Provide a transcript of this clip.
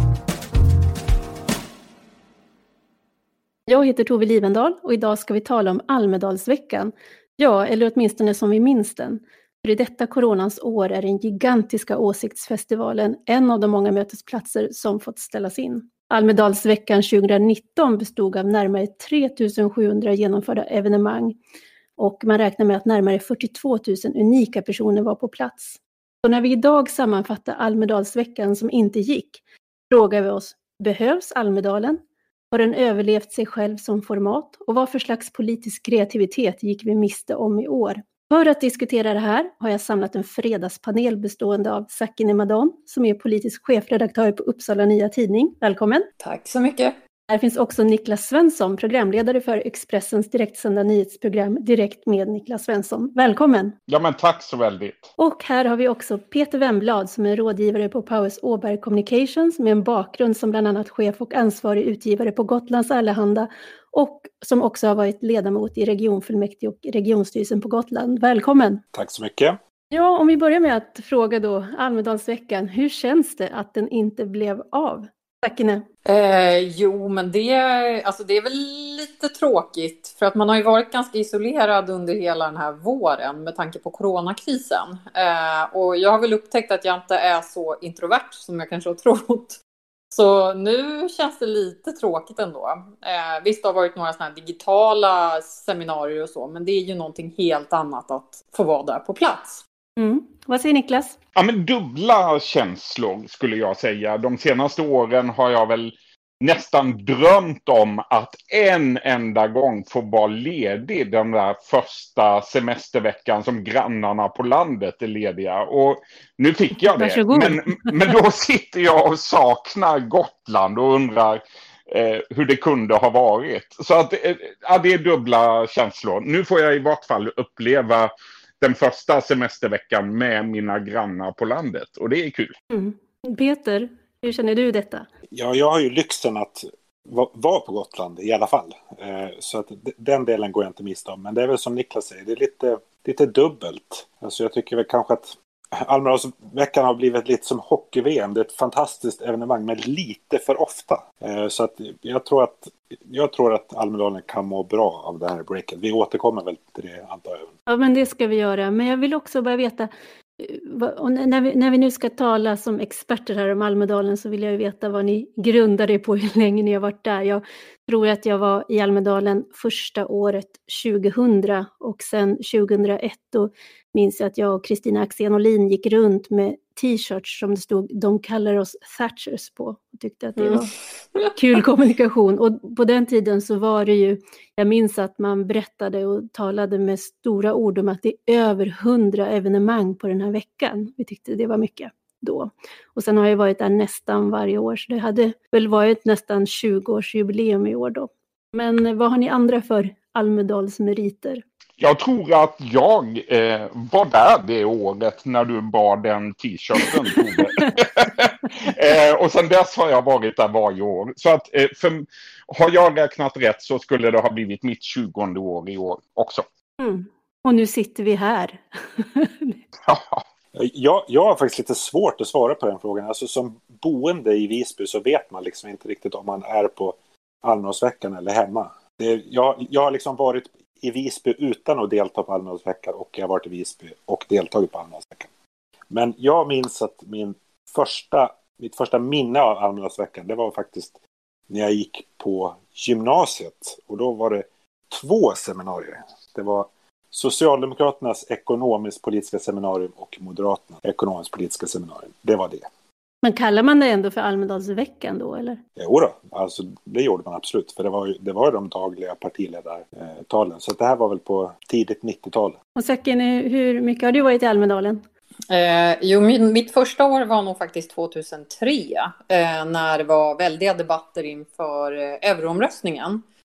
Jag heter Tove Livendal och idag ska vi tala om Almedalsveckan. Ja, eller åtminstone som vi minns den. För i detta coronans år är den gigantiska åsiktsfestivalen en av de många mötesplatser som fått ställas in. Almedalsveckan 2019 bestod av närmare 3700 genomförda evenemang och man räknar med att närmare 42 000 unika personer var på plats. Så när vi idag sammanfattar Almedalsveckan som inte gick frågar vi oss, behövs Almedalen? Har den överlevt sig själv som format? Och vad för slags politisk kreativitet gick vi miste om i år? För att diskutera det här har jag samlat en fredagspanel bestående av Sakine Madon som är politisk chefredaktör på Uppsala Nya Tidning. Välkommen! Tack så mycket! Här finns också Niklas Svensson, programledare för Expressens direktsända nyhetsprogram Direkt med Niklas Svensson. Välkommen! Ja, men tack så väldigt! Och här har vi också Peter Wemblad som är rådgivare på Powers Åberg Communications med en bakgrund som bland annat chef och ansvarig utgivare på Gotlands Allehanda och som också har varit ledamot i regionfullmäktige och regionstyrelsen på Gotland. Välkommen! Tack så mycket! Ja, om vi börjar med att fråga då Almedalsveckan, hur känns det att den inte blev av? Tackine. Eh, jo, men det, alltså det är väl lite tråkigt för att man har ju varit ganska isolerad under hela den här våren med tanke på coronakrisen. Eh, och jag har väl upptäckt att jag inte är så introvert som jag kanske har trott. Så nu känns det lite tråkigt ändå. Eh, visst, det har varit några sådana här digitala seminarier och så, men det är ju någonting helt annat att få vara där på plats. Mm. Vad säger Niklas? Ja, men dubbla känslor skulle jag säga. De senaste åren har jag väl nästan drömt om att en enda gång få vara ledig den där första semesterveckan som grannarna på landet är lediga. Och nu fick jag det. Men, men då sitter jag och saknar Gotland och undrar eh, hur det kunde ha varit. Så att, eh, ja, det är dubbla känslor. Nu får jag i vart fall uppleva den första semesterveckan med mina grannar på landet och det är kul. Mm. Peter, hur känner du detta? Ja, jag har ju lyxen att vara på Gotland i alla fall. Eh, så att den delen går jag inte miste om. Men det är väl som Niklas säger, det är lite, lite dubbelt. Alltså jag tycker väl kanske att Almedalsveckan har blivit lite som hockey-VM. Det är ett fantastiskt evenemang, men lite för ofta. Eh, så att jag tror att, jag tror att Almedalen kan må bra av det här breaket. Vi återkommer väl till det, antar jag. Ja, men det ska vi göra. Men jag vill också bara veta, och när, vi, när vi nu ska tala som experter här om Almedalen så vill jag ju veta vad ni grundar det på, hur länge ni har varit där. Jag tror att jag var i Almedalen första året 2000 och sen 2001 då minns jag att jag och Kristina Axén Olin gick runt med t-shirts som det stod “De kallar oss Thatchers” på. och tyckte att det mm. var kul kommunikation. Och på den tiden så var det ju, jag minns att man berättade och talade med stora ord om att det är över hundra evenemang på den här veckan. Vi tyckte det var mycket då. Och sen har jag varit där nästan varje år, så det hade väl varit nästan 20-årsjubileum i år då. Men vad har ni andra för Almedalsmeriter? Jag tror att jag eh, var där det året när du bar den t-shirten, eh, Och sen dess har jag varit där varje år. Så att eh, för, har jag räknat rätt så skulle det ha blivit mitt tjugonde år i år också. Mm. Och nu sitter vi här. jag, jag har faktiskt lite svårt att svara på den frågan. Alltså som boende i Visby så vet man liksom inte riktigt om man är på Almedalsveckan eller hemma. Det, jag, jag har liksom varit i Visby utan att delta på Almedalsveckan och jag har varit i Visby och deltagit på Almedalsveckan. Men jag minns att min första, mitt första minne av Almedalsveckan det var faktiskt när jag gick på gymnasiet och då var det två seminarier. Det var Socialdemokraternas ekonomisk-politiska seminarium och Moderaternas ekonomisk-politiska seminarium. Det var det. Men kallar man det ändå för Almedalsveckan då eller? Jo då, alltså det gjorde man absolut. För det var ju det var de dagliga partiledartalen. Så det här var väl på tidigt 90-tal. Och Säcken, hur mycket har du varit i Almedalen? Eh, jo, min, mitt första år var nog faktiskt 2003. Eh, när det var väldiga debatter inför eh, euroomröstningen.